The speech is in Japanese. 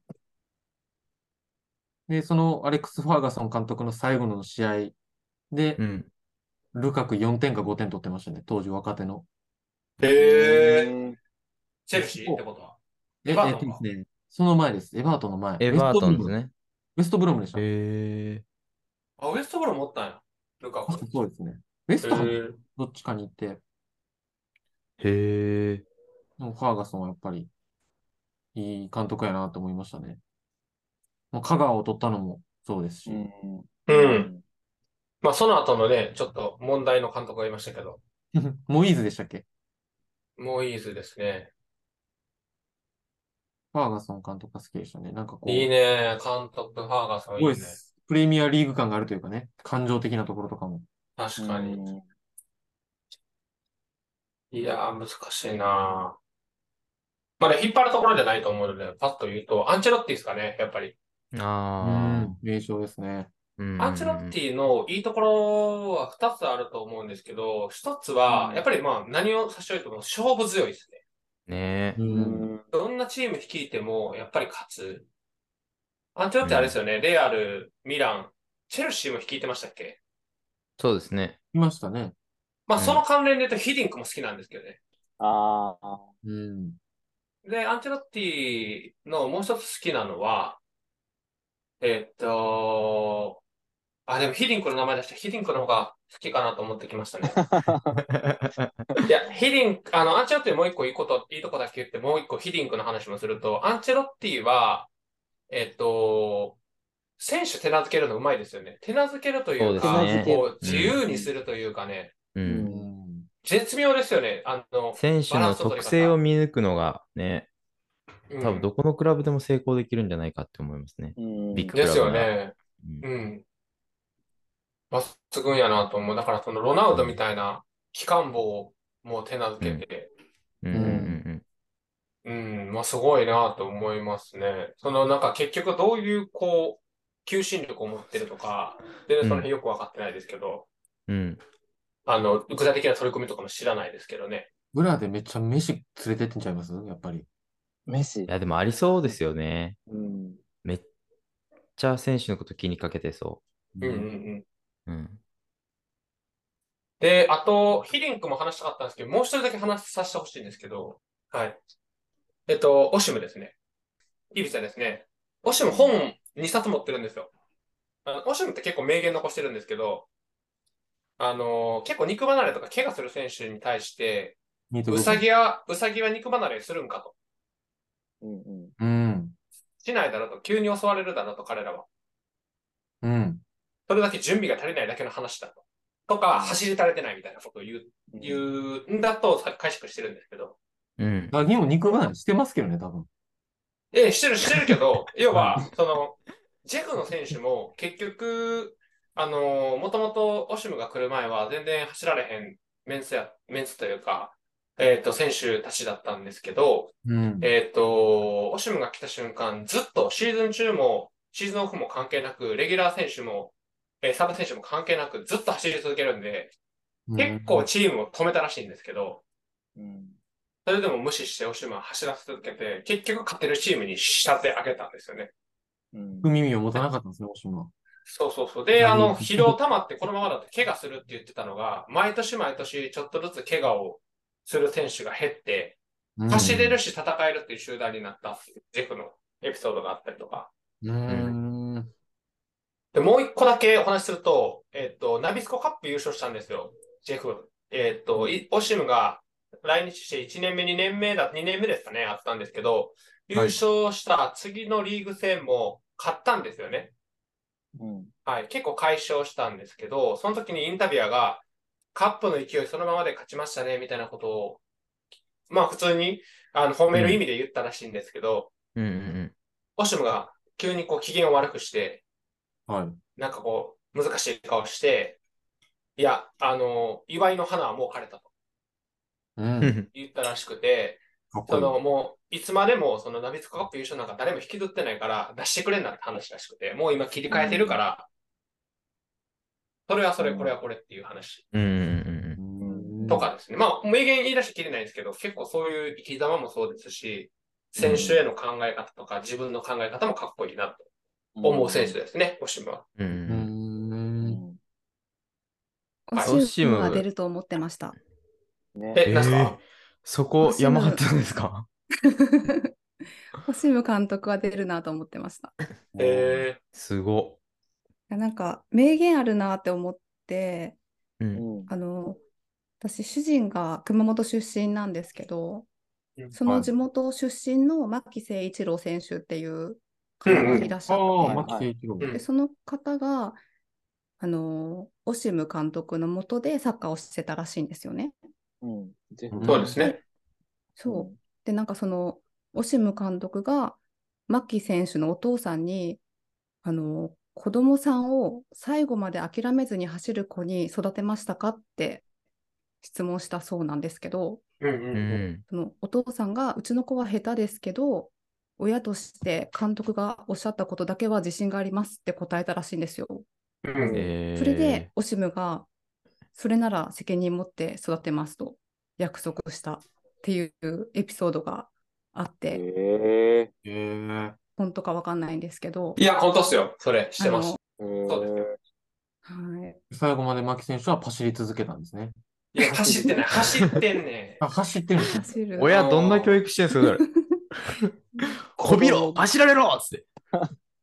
で、そのアレックス・ファーガソン監督の最後の試合でう、ん。ルカク4点か5点取ってましたね、当時若手の。へえ。チェルシーってことは。え、エえバーっトとンでかすね、その前です。エバートンの前。エバートンウェでストブルすムね。ウェストブルームでした。へあ、ウエストブル持ったんや。ルカク。そうですね。ウェストハムへどっちかに行って、でえ。へえ。もファーガソンはやっぱり、いい監督やなと思いましたね。もう香川を取ったのもそうですし、えうん。。まあ、その後のね、ちょっと問題の監督がいましたけど、 モイーズでしたっけモイーズですね。ファーガソン監督が好きでしたね。なんかこう、いいね。監督、ファーガソンすいいごいね。プレミアリーグ感があるというかね、感情的なところとかも。確かに。いやー、難しいなーまあね、引っ張るところじゃないと思うので、パッと言うと、アンチェロッティですかね、やっぱり。ああ。うん名称ですね。うんアンチェロッティのいいところは2つあると思うんですけど、1つはう、んやっぱりまあ、何を差し置いても勝負強いですね。ねえ。うんどんなチーム率いても、やっぱり勝つ。アンチェロッティあれですよね、レアル、ミラン、チェルシーも率いてましたっけそうですね。いましたね。まあ、うんその関連で言うと、ヒディンクも好きなんですけどね。ああ。うん。で、アンチェロッティのもう一つ好きなのは、えっと、あ、でもヒディンクの名前出したヒディンクの方が好きかなと思ってきましたね。いや、ヒディンク、あの、アンチェロッティもう一個いいこと、いいとこだけ言って、もう一個ヒディンクの話もすると、アンチェロッティは、えっと、選手手なずけるのうまいですよね。手なずけるというそうか、ですねこう、自由にするというかね、う。うんん。絶妙ですよね。あの、選手の特性を見抜くのがね、うん多分どこのクラブでも成功できるんじゃないかって思いますね。ビッグですよね。うんうん。抜群やなと思う。だから、そのロナウドみたいな機関棒をもう手なずけて、うんうんうんうん、まあすごいなと思いますね。そのなんか結局どういうこう、求心力を持ってるとか、全然その辺よくわかってないですけど、うん。うん。あの、具体的な取り組みとかも知らないですけどね。ブラでめっちゃ飯連れてってんちゃいますやっぱり。メッシい。や、でもありそうですよね。うん。めっちゃ選手のこと気にかけてそうんうんうん。う。うん。で、あと、ヒリンクも話したかったんですけど、もう一人だけ話させてほしいんですけど、はい。えっと、オシムですね。イビサですね。オシム本2冊持ってるんですよ。あのオシムって結構名言残してるんですけど、あのー結構肉離れとか怪我する選手に対して、ミートボうールさぎは、うさぎは肉離れするんかと。うんうん。うん。しないだろうと、急に襲われるだろうと、彼らは。うん。それだけ準備が足りないだけの話だと。とか、走り足れてないみたいなことを言う、言うんだとさ解釈してるんですけど。うん。あ、にも肉離れしてますけどね、多分。ええ、してる、してるけど、要は、その、ジェフの選手も結局、あのもともとオシムが来る前は全然走られへんメンツや、メンツというか、えっ、と、選手たちだったんですけど、うん。えっ、と、オシムが来た瞬間、ずっとシーズン中も、シーズンオフも関係なく、レギュラー選手も、えーサブ選手も関係なく、ずっと走り続けるんで、結構チームを止めたらしいんですけど、うん。それでも無視してオシムは走らせ続けて、結局勝てるチームに仕立て上げたんですよね。うんうん。耳を持たなかったんですね、オシムは。そうそうそう。で、あうの、ん疲労溜まってこのままだと怪我するって言ってたのが、毎年毎年ちょっとずつ怪我をする選手が減って、うん走れるし戦えるっていう集団になったっていうジェフのエピソードがあったりとか。うん。で、もう一個だけお話しすると、えっと、ナビスコカップ優勝したんですよ。ジェフ。えっと、いオシムが来日して1年目、2年目だ、2年目ですかね、あったんですけど、優勝した次のリーグ戦も勝ったんですよね。うん。はい、結構解消したんですけど、その時にインタビュアーが、カップの勢いそのままで勝ちましたね、みたいなことを、まあ普通にあの褒める意味で言ったらしいんですけど、うんうんオシムが急にこう機嫌を悪くして、はい。なんかこう、難しい顔して、いや、あの、祝いの花はもう枯れたとうん。うかん。言ったらしくて、っこそいい。のもう、いつまでもそのナビスコカップ優勝なんか誰も引きずってないから出してくれんなって話らしくて、もう今切り替えてるから、それはそれ、これはこれっていう話。うんうんうんと。かですね。まあ、名言言い出しきれないんですけど、結構そういう生き様もそうですし、選手への考え方とか、自分の考え方もかっこいいなと思う選手ですね、オシムは。う。うん。うんんはいオオシシムムは出ると思ってました。ねえ、なんすえかーそこ、シム山張ってたんですか オシム監督は出るなと思ってました。えすご。なんか名言あるなって思って、う。うんんあの、私、主人が熊本出身なんですけど、うんその地元出身の牧誠一郎選手っていううんうん方がいらっしゃっああ、て、牧誠一郎。うんでその方が、あの、オシム監督のもとでサッカーをしてたらしいんですよね。うんでうー、そうですね。そう。で、なんかその、オシム監督が、マッキー選手のお父さんに、あの、子供さんを最後まで諦めずに走る子に育てましたかって質問したそうなんですけど、うんううんうん。ん。そのお父さんが、うちの子は下手ですけど、親として監督がおっしゃったことだけは自信がありますって答えたらしいんですよ。うんえーそれで、、オシムが、それなら責任持って育てますと約束したっていうエピソードがあって、へえええ。本当かわかんないんですけど、いや、本当っすよ。それ、してましそうですーあのはい、最後まで牧選手は走り続けたんですね。た。いや、走ってない。走ってんねあ、走ってるんですね。走る。親、どんな教育してんすか、それこびろ走られろっつって。